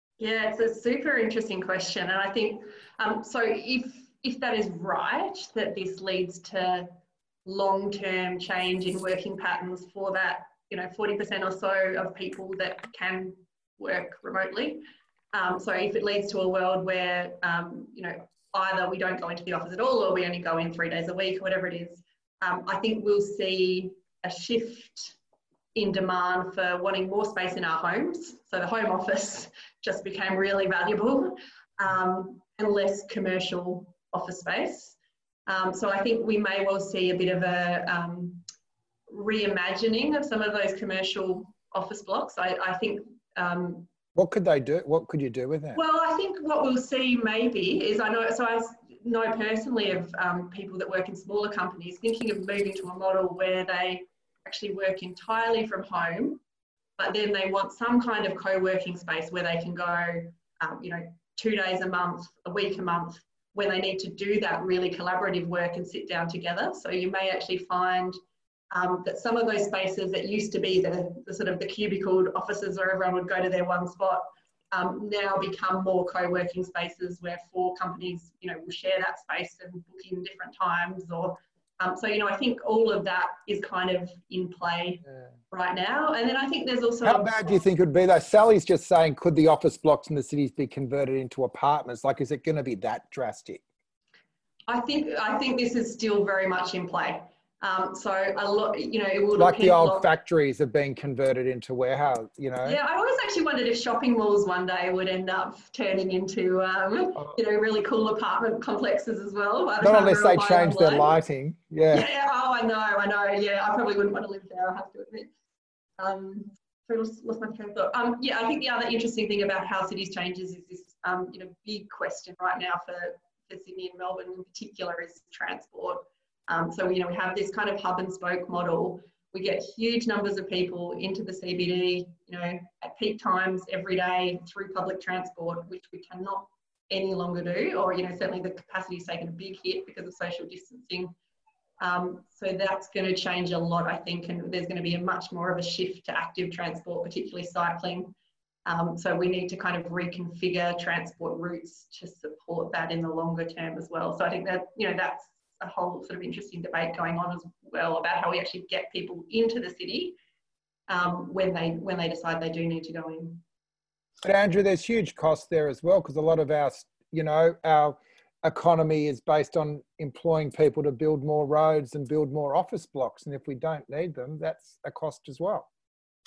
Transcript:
Yeah, it's a super interesting question, and I think um, so. If if that is right, that this leads to long-term change in working patterns for that, you know, 40% or so of people that can work remotely. Um, so if it leads to a world where, um, you know, either we don't go into the office at all or we only go in three days a week or whatever it is, um, I think we'll see a shift in demand for wanting more space in our homes. So the home office just became really valuable um, and less commercial office space. Um, so I think we may well see a bit of a um, reimagining of some of those commercial office blocks. I, I think. Um, what could they do? What could you do with that? Well, I think what we'll see maybe is I know. So I know personally of um, people that work in smaller companies thinking of moving to a model where they actually work entirely from home, but then they want some kind of co-working space where they can go, um, you know, two days a month, a week a month, when they need to do that really collaborative work and sit down together. So you may actually find um, that some of those spaces that used to be the, the, sort of the cubicle offices where everyone would go to their one spot um, now become more co-working spaces where four companies, you know, will share that space and book in different times or um, so, you know, I think all of that is kind of in play yeah. right now. And then I think there's also. How bad do you think it would be though? Sally's just saying, could the office blocks in the cities be converted into apartments? Like, is it going to be that drastic? I think I think this is still very much in play. Um, so a lot, you know, it will like the old factories have been converted into warehouse. You know. Yeah, I always actually wondered if shopping malls one day would end up turning into, um, oh. you know, really cool apartment complexes as well. Not unless they change their lighting. Yeah. Yeah. Oh, I know. I know. Yeah, I probably wouldn't want to live there. I have to admit. Um, so lost, lost my train of thought. Um, yeah, I think the other interesting thing about how cities changes is this, um, you know, big question right now for, for Sydney and Melbourne in particular is transport. Um, so, you know, we have this kind of hub and spoke model. We get huge numbers of people into the CBD, you know, at peak times every day through public transport, which we cannot any longer do, or, you know, certainly the capacity is taken a big hit because of social distancing. Um, so that's going to change a lot, I think, and there's going to be a much more of a shift to active transport, particularly cycling. Um, so we need to kind of reconfigure transport routes to support that in the longer term as well. So I think that, you know, that's a whole sort of interesting debate going on as well about how we actually get people into the city um, when they when they decide they do need to go in. But Andrew, there's huge costs there as well because a lot of our, you know, our economy is based on employing people to build more roads and build more office blocks, and if we don't need them, that's a cost as well.